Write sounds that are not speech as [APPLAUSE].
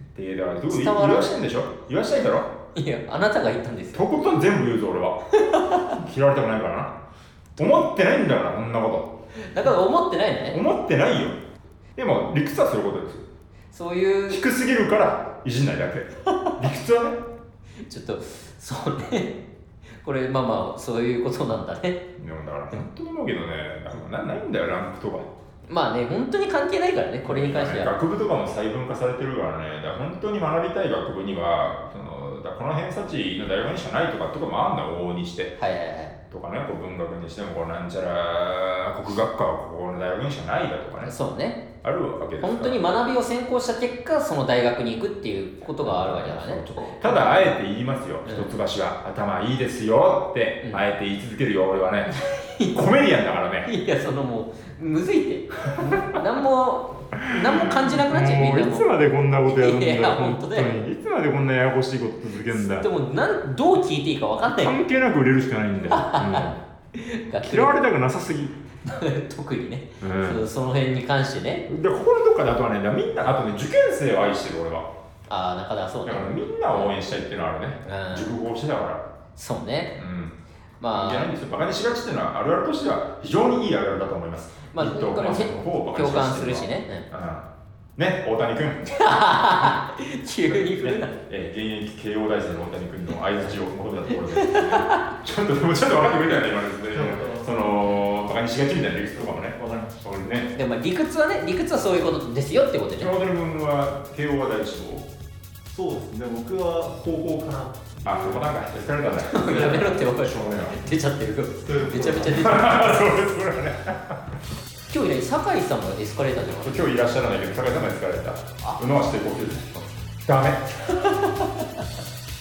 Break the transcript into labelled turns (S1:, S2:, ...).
S1: でだからどう
S2: 伝
S1: 言
S2: わらない
S1: わしたいんでしょ言わしたいんだろ
S2: いやあなたが言ったんですよ
S1: とことん全部言うぞ俺は嫌われたくないからな思ってないんだからこんなこ
S2: だから思ってないの
S1: と
S2: ね
S1: 思ってないよでも理屈はそういうことです
S2: そういう
S1: 低すぎるからいじんな
S2: [LAUGHS]
S1: いだけ理屈はね
S2: ちょっとそうねこれまあまあそういうことなんだね
S1: でもだから本当に思うけどねなないんだよランクとか
S2: まあね本当に関係ないからねこれに関しては
S1: 学部とかも細分化されてるからねだから本当に学びたい学部にはそのだからこの偏差値の大学にしかないとかとかもあんだよ往々にして
S2: はいはいはい
S1: とかねこう文学にしてもこうなんちゃら国学科はここの大学にしかないだとかね
S2: そうね
S1: あるわけですから
S2: 本当に学びを専攻した結果その大学に行くっていうことがあるわけだからね
S1: ただあえて言いますよ、
S2: うん
S1: 一橋は頭いいですよって、
S2: うん
S1: あえて言い続けるよ、俺はね、コメディアンだからね、
S2: いやそのもうむずいって何も何も感じなくなっちゃうみんなも
S1: までこんなこと
S2: やるんだよいや本当だよ本
S1: に、いつまでこんなややこしいこと続けるんだ
S2: でもなんどう聞いていいか分かんない
S1: 係なく売れるしかないん
S2: [LAUGHS]
S1: だよ、
S2: 楽
S1: れたくなさすぎ、
S2: 特にね、
S1: う
S2: そその辺に関してね
S1: で、ここのどっかで、あとはね、だからみんな、あとね、受験生を愛してる、俺は、
S2: ああ中田はそう
S1: だ
S2: ね
S1: からみんなを応援したいっていうのはあるね、
S2: うん
S1: 熟語をしてたから、
S2: そうね
S1: うん、
S2: ま
S1: じゃないん
S2: あ
S1: ですよ、バカにしがちっていうのは、あるあるとしては非常にいいあるあるだと思います。
S2: まあ
S1: 一等
S2: これも
S1: の方をバカ
S2: 共
S1: にしが
S2: 感
S1: ち
S2: す
S1: って
S2: る
S1: いうのは
S2: しね、
S1: うんね、大谷君、
S2: うん、急に振るな、
S1: ね [LAUGHS] えー現役慶応大生の大谷君の相槌を求めたところで、 [LAUGHS] ちょっと、でもちょっと笑ってくれたよね、今ですね、その、バカにしがちみたいな理屈とかもね、わかりました。これね、
S2: でもまあ理屈はね理屈はそういうことですよってことじゃん
S1: 大谷君は慶応は大志望、
S3: そうですね、僕は高校かな。
S1: あ、そこなんか、疲れたんだ [LAUGHS] よ。
S2: やめろっておい
S1: しょうがないわ
S2: 出ちゃってる
S3: ういうこと
S2: めちゃめちゃ出ちゃっ
S1: あそれそれね
S2: 今日ね酒井さんもエスカレーターじゃない
S1: 今日いらっしゃらないけど、酒井さんが疲れた。
S2: あ
S1: 馬はしてこうけど。ダメ。